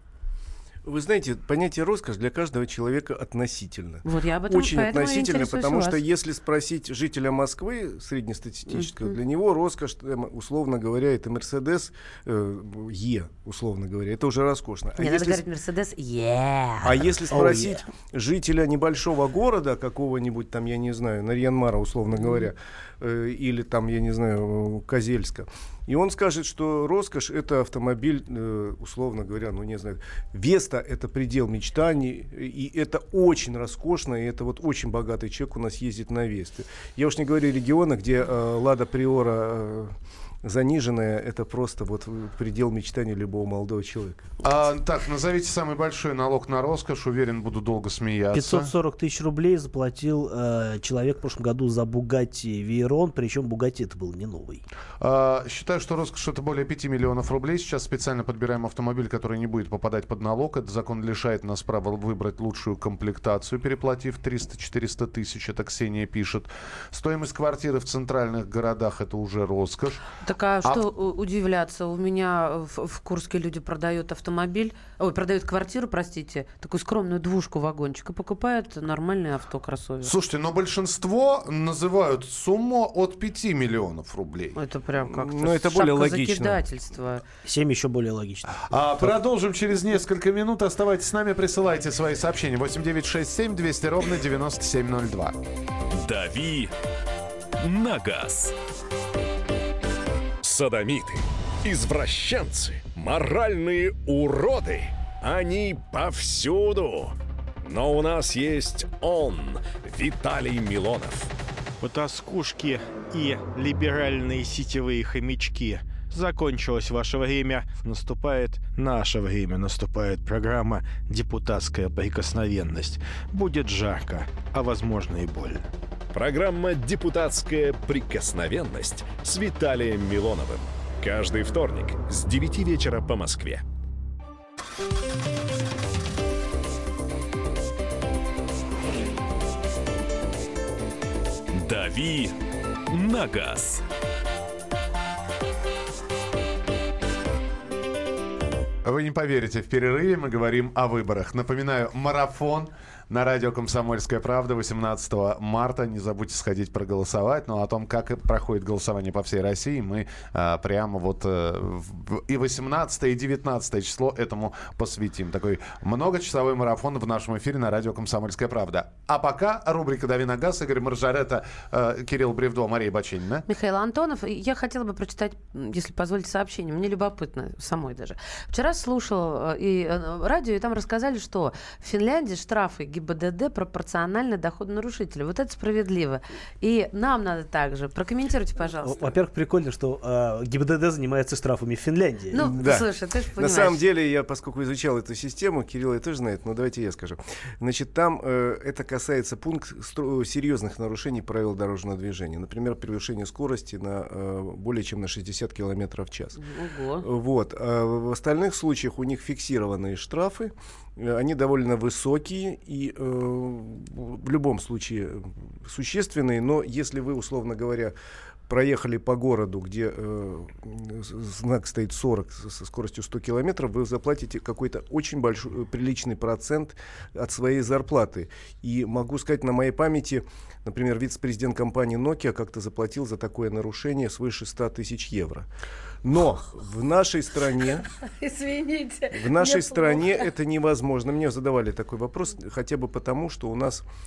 Вы знаете, понятие роскошь для каждого человека относительно. Вот я об этом Очень относительно, потому что вас. если спросить жителя Москвы среднестатистического, Мгм. для него роскошь, условно говоря, это Мерседес э, Е, условно говоря, это уже роскошно. А Мне надо если, говорить Мерседес, yeah. а если Oh, спросить жителя небольшого города, какого-нибудь там, я не знаю, Нарьянмара, условно говоря, э, или там, я не знаю, Козельска, и он скажет, что роскошь это автомобиль, э, условно говоря, ну не знаю, Веста это предел мечтаний, и это очень роскошно, и это вот очень богатый человек у нас ездит на Весте. Я уж не говорю региона, где э, Лада Приора э, заниженная, это просто вот предел мечтаний любого молодого человека. А, так, назовите самый большой налог на роскошь. Уверен, буду долго смеяться. 540 тысяч рублей заплатил э, человек в прошлом году за Бугатти Вейрон, причем Бугатти это был не новый. А, считаю, что роскошь это более 5 миллионов рублей. Сейчас специально подбираем автомобиль, который не будет попадать под налог. Этот закон лишает нас права выбрать лучшую комплектацию, переплатив 300-400 тысяч. Это Ксения пишет. Стоимость квартиры в центральных городах это уже роскошь. Так а А что удивляться? У меня в, в Курске люди продают автомобиль, ой, продают квартиру, простите, такую скромную двушку вагончик и покупают нормальное авто, кроссовер. Слушайте, но большинство называют сумму от 5 миллионов рублей. Это прям как-то Ну, это более логично. закидательства. 7 еще более логично. А, продолжим через несколько минут. Оставайтесь с нами, присылайте свои сообщения. 8967 200 ровно 9702. «Дави на газ». Садомиты, Извращенцы, моральные уроды, они повсюду. Но у нас есть он, Виталий Милонов. Потаскушки и либеральные сетевые хомячки. Закончилось ваше время, наступает наше время, наступает программа «Депутатская прикосновенность». Будет жарко, а возможно и больно. Программа «Депутатская прикосновенность» с Виталием Милоновым. Каждый вторник с 9 вечера по Москве. «Дави на газ». Вы не поверите, в перерыве мы говорим о выборах. Напоминаю, марафон на радио «Комсомольская правда» 18 марта. Не забудьте сходить проголосовать. Но о том, как проходит голосование по всей России, мы а, прямо вот а, и 18 и 19 число этому посвятим. Такой многочасовой марафон в нашем эфире на радио «Комсомольская правда». А пока рубрика «Дави на газ», Игорь Маржарета, а, Кирилл Бревдо, Мария Бачинина. Михаил Антонов. Я хотела бы прочитать, если позволите, сообщение. Мне любопытно самой даже. Вчера слушал э, и радио, и там рассказали, что в Финляндии штрафы ГИБДД пропорциональны доходу нарушителя. Вот это справедливо. И нам надо также. Прокомментируйте, пожалуйста. Во-первых, прикольно, что э, ГИБДД занимается штрафами в Финляндии. Ну, Да. слушай, ты же На понимаешь. самом деле, я, поскольку изучал эту систему, Кирилл это тоже знает, но давайте я скажу. Значит, там э, это касается пункт серьезных нарушений правил дорожного движения. Например, превышение скорости на э, более чем на 60 км в час. Ого. Вот. А в остальных случаях у них фиксированные штрафы. Э, Они довольно высокие и э, в любом случае э, существенные. Но если вы, условно говоря, проехали по городу, где э, знак стоит 40 со со скоростью 100 километров, вы заплатите какой-то очень большой, э, приличный процент от своей зарплаты. И могу сказать, на моей памяти, например, вице-президент компании Nokia как-то заплатил за такое нарушение свыше 100 тысяч евро. Но в нашей стране Извините. в нашей стране плохо. это невозможно. Мне задавали такой вопрос, хотя бы потому, что у нас,